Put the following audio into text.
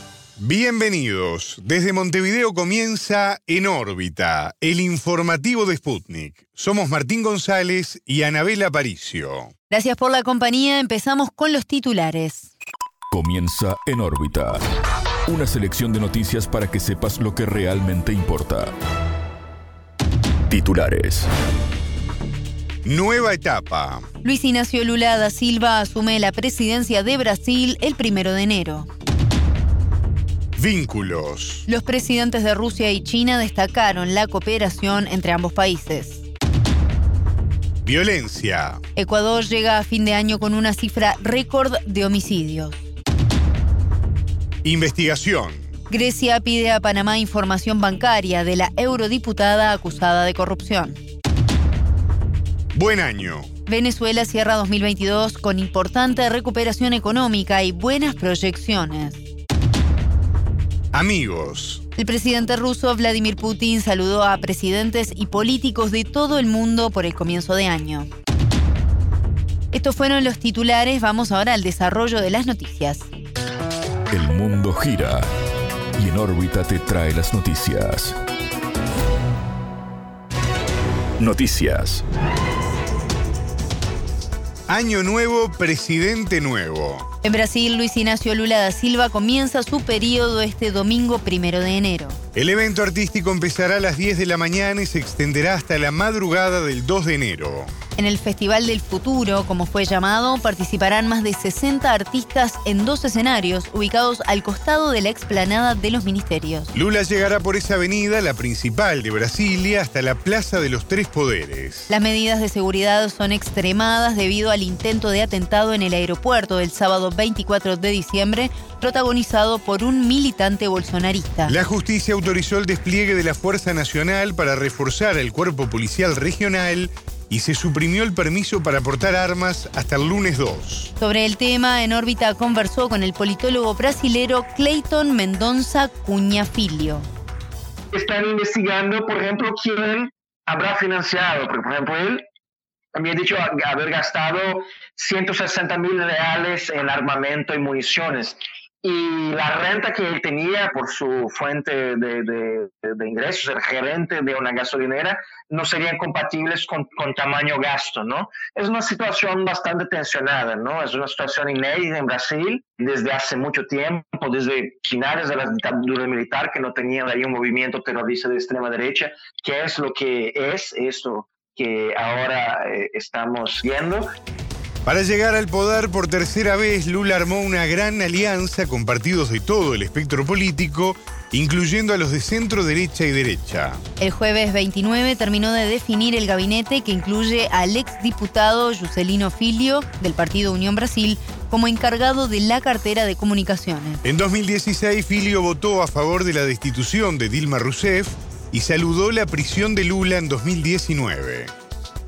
Bienvenidos. Desde Montevideo comienza En órbita, el informativo de Sputnik. Somos Martín González y Anabela Aparicio. Gracias por la compañía. Empezamos con los titulares. Comienza En órbita. Una selección de noticias para que sepas lo que realmente importa. Titulares. Nueva etapa. Luis Ignacio Lula da Silva asume la presidencia de Brasil el primero de enero. Vínculos. Los presidentes de Rusia y China destacaron la cooperación entre ambos países. Violencia. Ecuador llega a fin de año con una cifra récord de homicidios. Investigación. Grecia pide a Panamá información bancaria de la eurodiputada acusada de corrupción. Buen año. Venezuela cierra 2022 con importante recuperación económica y buenas proyecciones. Amigos. El presidente ruso Vladimir Putin saludó a presidentes y políticos de todo el mundo por el comienzo de año. Estos fueron los titulares, vamos ahora al desarrollo de las noticias. El mundo gira y en órbita te trae las noticias. Noticias. Año nuevo, presidente nuevo. En Brasil, Luis Ignacio Lula da Silva comienza su periodo este domingo primero de enero. El evento artístico empezará a las 10 de la mañana y se extenderá hasta la madrugada del 2 de enero. En el Festival del Futuro, como fue llamado, participarán más de 60 artistas en dos escenarios ubicados al costado de la explanada de los ministerios. Lula llegará por esa avenida, la principal de Brasilia, hasta la Plaza de los Tres Poderes. Las medidas de seguridad son extremadas debido al intento de atentado en el aeropuerto del sábado 24 de diciembre, protagonizado por un militante bolsonarista. La justicia autorizó el despliegue de la Fuerza Nacional para reforzar el cuerpo policial regional y se suprimió el permiso para portar armas hasta el lunes 2. Sobre el tema, en órbita conversó con el politólogo brasilero Clayton Mendonça Cunha Filho. Están investigando, por ejemplo, quién habrá financiado, porque, por ejemplo, él también ha dicho haber gastado 160 mil reales en armamento y municiones y la renta que él tenía por su fuente de, de, ingresos, el gerente de una gasolinera, no serían compatibles con, con, tamaño gasto, ¿no? Es una situación bastante tensionada, ¿no? Es una situación inédita en Brasil desde hace mucho tiempo, desde finales de la dictadura militar, que no tenían ahí un movimiento terrorista de extrema derecha, que es lo que es esto que ahora eh, estamos viendo. Para llegar al poder por tercera vez, Lula armó una gran alianza con partidos de todo el espectro político, incluyendo a los de centro, derecha y derecha. El jueves 29 terminó de definir el gabinete que incluye al exdiputado Juscelino Filio, del Partido Unión Brasil, como encargado de la cartera de comunicaciones. En 2016, Filio votó a favor de la destitución de Dilma Rousseff y saludó la prisión de Lula en 2019